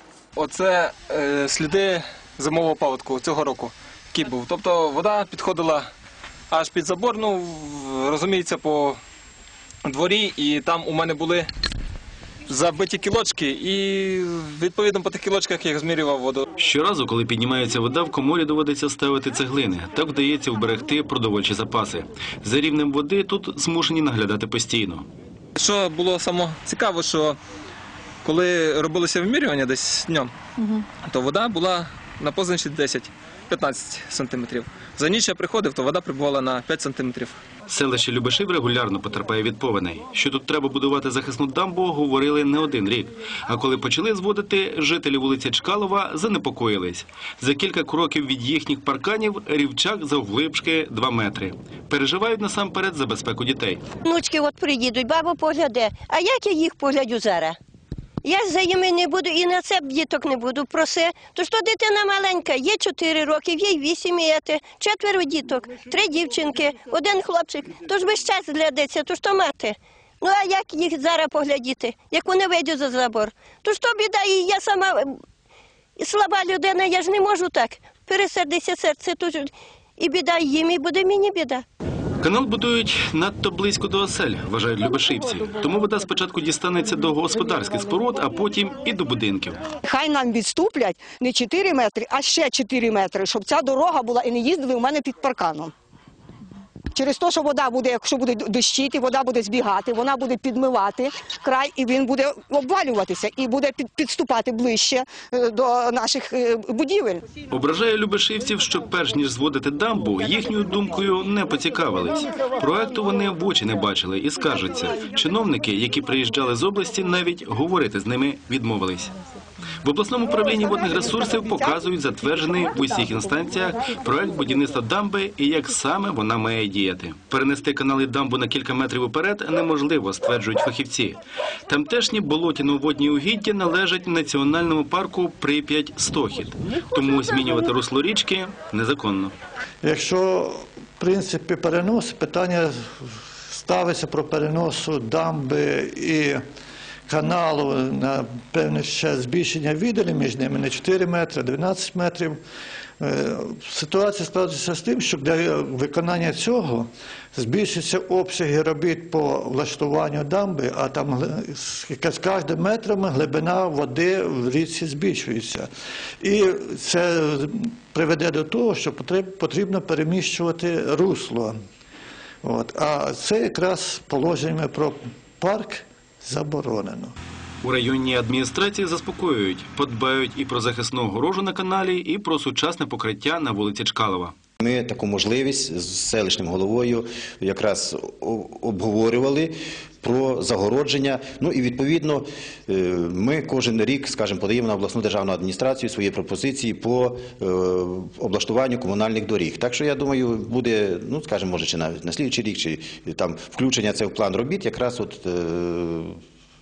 Оце е, сліди зимового паводку цього року, який був. Тобто вода підходила аж під забор, ну, розуміється, по дворі, і там у мене були забиті кілочки, і відповідно по тих кілочках я змірював воду. Щоразу, коли піднімається вода, в коморі доводиться ставити цеглини. Так вдається вберегти продовольчі запаси. За рівнем води тут змушені наглядати постійно. Що було саме цікаво, що коли робилося вимірювання десь днем, то вода була на позначці 10-15 сантиметрів. За ніч я приходив, то вода прибувала на 5 сантиметрів. Селище Любешів регулярно потерпає від повеней. Що тут треба будувати захисну дамбу, говорили не один рік. А коли почали зводити, жителі вулиці Чкалова занепокоїлись. За кілька кроків від їхніх парканів рівчак завглибшки 2 метри. Переживають насамперед за безпеку дітей. Внучки от приїдуть, баба погляде. А як я їх поглядю зараз? Я за ними не буду і на це діток не буду проси. То дитина маленька, є 4 роки, є 8 є, четверо діток, три дівчинки, один хлопчик. Тож весь час глядеться, то мати. Ну а як їх зараз поглядіти, як вони вийдуть за забор? То біда, і я сама ем, слаба людина, я ж не можу так. Пересердися серце, то і біда їм, і буде мені біда. Канал будують надто близько до осель, вважають любешивці. Тому вода спочатку дістанеться до господарських споруд, а потім і до будинків. Хай нам відступлять не 4 метри, а ще 4 метри, щоб ця дорога була і не їздили у мене під парканом. Через те, що вода буде, якщо буде дощити, вода буде збігати, вона буде підмивати край, і він буде обвалюватися, і буде під- підступати ближче е, до наших е, будівель. Ображає любешивців, що перш ніж зводити дамбу, їхньою думкою не поцікавились. Проекту вони в очі не бачили і скаржаться. Чиновники, які приїжджали з області, навіть говорити з ними відмовились. В обласному управлінні водних ресурсів показують затверджений в усіх інстанціях проект будівництва дамби і як саме вона має діяти. Перенести канали дамбу на кілька метрів уперед неможливо, стверджують фахівці. Тамтешні болотяно-водні угіддя належать національному парку Прип'ять Стохід, тому змінювати русло річки незаконно. Якщо в принципі перенос, питання ставиться про переносу дамби і каналу на певне ще збільшення віддалі між ними не 4 метри, а 12 метрів. Е, Ситуація складається з тим, що для виконання цього збільшуються обсяги робіт по влаштуванню дамби, а там з кожним метром глибина води в річці збільшується. І це приведе до того, що потрібно переміщувати русло. От. А це якраз положеннями про парк заборонено. У районній адміністрації заспокоюють, подбають і про захисну огорожу на каналі, і про сучасне покриття на вулиці Чкалова. Ми таку можливість з селищним головою якраз обговорювали про загородження. Ну і відповідно е, ми кожен рік, скажімо, подаємо на обласну державну адміністрацію свої пропозиції по е, облаштуванню комунальних доріг. Так що я думаю, буде, ну скажімо, може, чи навіть на слідчий рік, чи там включення це в план робіт, якраз от.